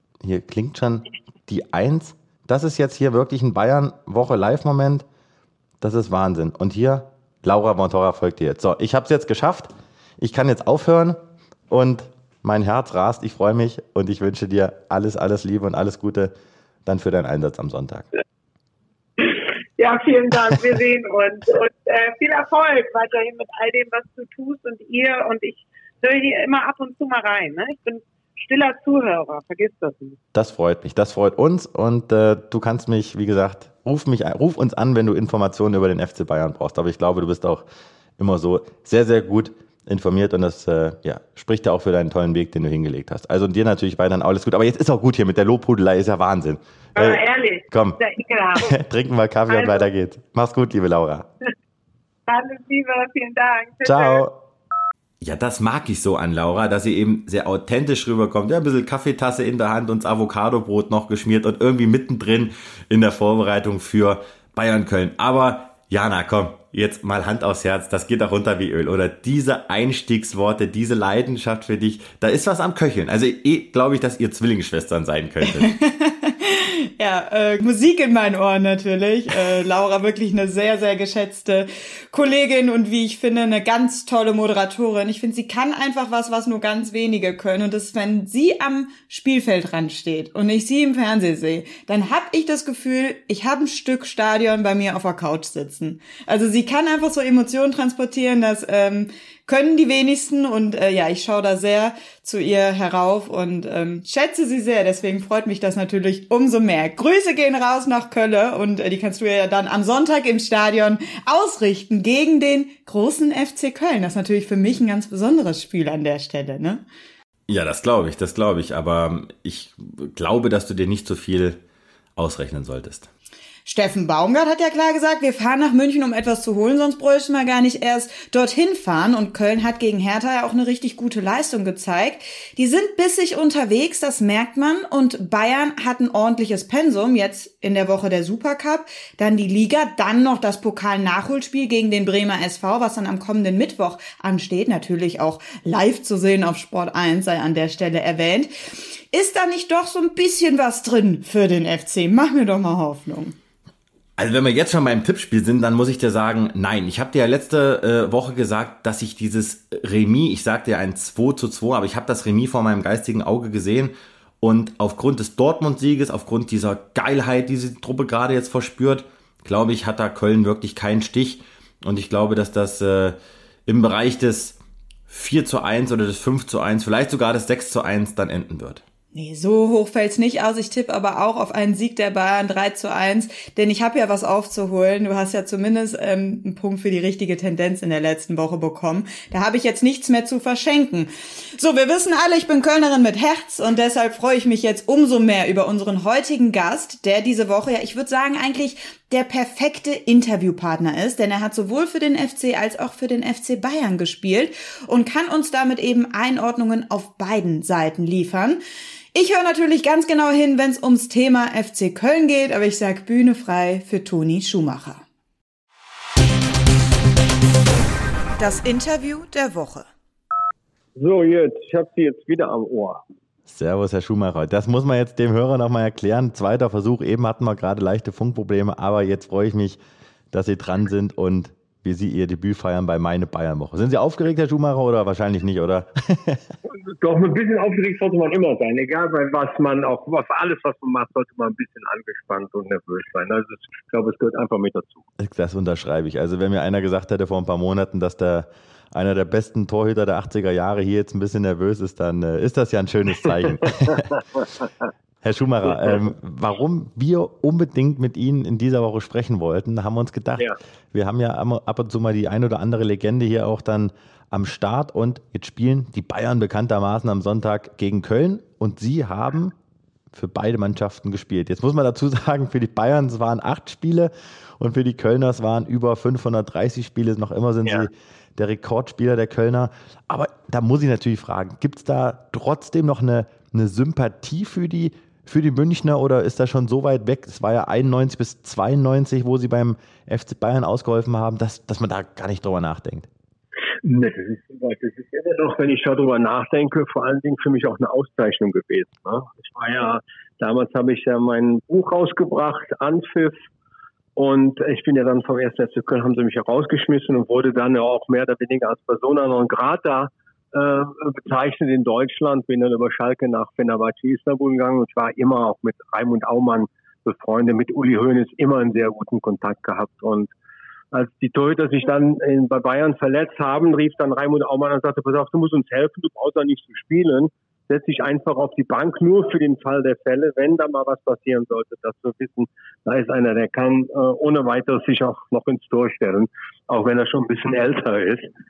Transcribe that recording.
hier klingt schon die Eins. Das ist jetzt hier wirklich ein Bayern-Woche Live-Moment. Das ist Wahnsinn. Und hier, Laura Montora folgt dir jetzt. So, ich habe es jetzt geschafft. Ich kann jetzt aufhören und mein Herz rast. Ich freue mich und ich wünsche dir alles, alles Liebe und alles Gute dann für deinen Einsatz am Sonntag. Ja, vielen Dank. Wir sehen uns und äh, viel Erfolg weiterhin mit all dem, was du tust und ihr. Und ich höre hier immer ab und zu mal rein. Ne? Ich bin stiller Zuhörer, vergiss das nicht. Das freut mich, das freut uns und äh, du kannst mich, wie gesagt, ruf mich, ruf uns an, wenn du Informationen über den FC Bayern brauchst. Aber ich glaube, du bist auch immer so sehr, sehr gut informiert und das äh, ja, spricht ja auch für deinen tollen Weg, den du hingelegt hast. Also dir natürlich weiterhin alles gut. Aber jetzt ist auch gut hier mit der Lobhudelei, ist ja Wahnsinn. Aber äh, ehrlich, komm, trinken wir Kaffee also. und weiter geht's. Mach's gut, liebe Laura. Alles Liebe, vielen Dank. Ciao. Ja, das mag ich so an Laura, dass sie eben sehr authentisch rüberkommt. Ja, ein bisschen Kaffeetasse in der Hand und das Avocadobrot noch geschmiert und irgendwie mittendrin in der Vorbereitung für Bayern Köln. Aber Jana, komm, jetzt mal Hand aufs Herz, das geht auch runter wie Öl. Oder diese Einstiegsworte, diese Leidenschaft für dich, da ist was am Köcheln. Also eh, glaube ich, dass ihr Zwillingsschwestern sein könntet. Ja, äh, Musik in meinen Ohren natürlich. Äh, Laura wirklich eine sehr, sehr geschätzte Kollegin und wie ich finde, eine ganz tolle Moderatorin. Ich finde, sie kann einfach was, was nur ganz wenige können. Und das ist, wenn sie am Spielfeldrand steht und ich sie im Fernsehen sehe, dann habe ich das Gefühl, ich habe ein Stück Stadion bei mir auf der Couch sitzen. Also sie kann einfach so Emotionen transportieren, dass ähm, können die wenigsten und äh, ja, ich schaue da sehr zu ihr herauf und ähm, schätze sie sehr. Deswegen freut mich das natürlich umso mehr. Grüße gehen raus nach Kölle und äh, die kannst du ja dann am Sonntag im Stadion ausrichten gegen den großen FC Köln. Das ist natürlich für mich ein ganz besonderes Spiel an der Stelle, ne? Ja, das glaube ich, das glaube ich. Aber ich glaube, dass du dir nicht so viel ausrechnen solltest. Steffen Baumgart hat ja klar gesagt, wir fahren nach München, um etwas zu holen, sonst bräuchten wir gar nicht erst dorthin fahren. Und Köln hat gegen Hertha ja auch eine richtig gute Leistung gezeigt. Die sind bissig unterwegs, das merkt man. Und Bayern hat ein ordentliches Pensum, jetzt in der Woche der Supercup, dann die Liga, dann noch das Pokal-Nachholspiel gegen den Bremer SV, was dann am kommenden Mittwoch ansteht. Natürlich auch live zu sehen auf Sport 1, sei an der Stelle erwähnt. Ist da nicht doch so ein bisschen was drin für den FC? Mach mir doch mal Hoffnung. Also wenn wir jetzt schon beim Tippspiel sind, dann muss ich dir sagen, nein. Ich habe dir ja letzte äh, Woche gesagt, dass ich dieses Remis, ich sagte ja ein 2 zu 2, aber ich habe das Remis vor meinem geistigen Auge gesehen. Und aufgrund des Dortmund-Sieges, aufgrund dieser Geilheit, die diese Truppe gerade jetzt verspürt, glaube ich, hat da Köln wirklich keinen Stich. Und ich glaube, dass das äh, im Bereich des 4 zu 1 oder des 5 zu 1, vielleicht sogar des 6 zu 1 dann enden wird. Nee, so hoch fällt's nicht aus. Ich tippe aber auch auf einen Sieg der Bayern 3 zu 1, denn ich habe ja was aufzuholen. Du hast ja zumindest ähm, einen Punkt für die richtige Tendenz in der letzten Woche bekommen. Da habe ich jetzt nichts mehr zu verschenken. So, wir wissen alle, ich bin Kölnerin mit Herz und deshalb freue ich mich jetzt umso mehr über unseren heutigen Gast, der diese Woche, ja, ich würde sagen, eigentlich der perfekte Interviewpartner ist, denn er hat sowohl für den FC als auch für den FC Bayern gespielt und kann uns damit eben Einordnungen auf beiden Seiten liefern. Ich höre natürlich ganz genau hin, wenn es ums Thema FC Köln geht, aber ich sag Bühne frei für Toni Schumacher. Das Interview der Woche. So, jetzt, ich habe Sie jetzt wieder am Ohr. Servus, Herr Schumacher. Das muss man jetzt dem Hörer nochmal erklären. Zweiter Versuch, eben hatten wir gerade leichte Funkprobleme, aber jetzt freue ich mich, dass Sie dran sind und wie Sie Ihr Debüt feiern bei Meine Bayernwoche. Sind Sie aufgeregt, Herr Schumacher, oder wahrscheinlich nicht, oder? Doch, ein bisschen aufgeregt sollte man immer sein. Egal, bei was man auch, was alles, was man macht, sollte man ein bisschen angespannt und nervös sein. Also ich glaube, es gehört einfach mit dazu. Das unterschreibe ich. Also wenn mir einer gesagt hätte vor ein paar Monaten, dass der einer der besten Torhüter der 80er Jahre hier jetzt ein bisschen nervös ist, dann äh, ist das ja ein schönes Zeichen. Herr Schumacher, ähm, warum wir unbedingt mit Ihnen in dieser Woche sprechen wollten, haben wir uns gedacht, ja. wir haben ja ab und zu mal die ein oder andere Legende hier auch dann am Start und jetzt spielen die Bayern bekanntermaßen am Sonntag gegen Köln und Sie haben für beide Mannschaften gespielt. Jetzt muss man dazu sagen, für die Bayern waren acht Spiele und für die Kölners waren über 530 Spiele. Noch immer sind ja. sie der Rekordspieler der Kölner. Aber da muss ich natürlich fragen, gibt es da trotzdem noch eine, eine Sympathie für die für die Münchner oder ist das schon so weit weg? Es war ja 91 bis 92, wo sie beim FC Bayern ausgeholfen haben, dass, dass man da gar nicht drüber nachdenkt. Ne, das ist, das ist immer noch, wenn ich darüber nachdenke, vor allen Dingen für mich auch eine Auszeichnung gewesen. Ne? Ich war ja, damals habe ich ja mein Buch rausgebracht, Anpfiff, und ich bin ja dann vom 1. FC Köln, haben sie mich herausgeschmissen und wurde dann ja auch mehr oder weniger als Persona non grata äh, bezeichnet in Deutschland, bin dann über Schalke nach Fenerbahce Istanbul gegangen und ich war immer auch mit Raimund Aumann befreundet, mit Uli Hoeneß immer einen sehr guten Kontakt gehabt und als die Torhüter sich dann in, bei Bayern verletzt haben, rief dann Raimund Aumann und sagte, pass auf, du musst uns helfen, du brauchst auch nicht zu spielen. Setz dich einfach auf die Bank, nur für den Fall der Fälle, wenn da mal was passieren sollte, dass wir wissen, da ist einer, der kann äh, ohne weiteres sich auch noch ins Tor stellen, auch wenn er schon ein bisschen älter ist.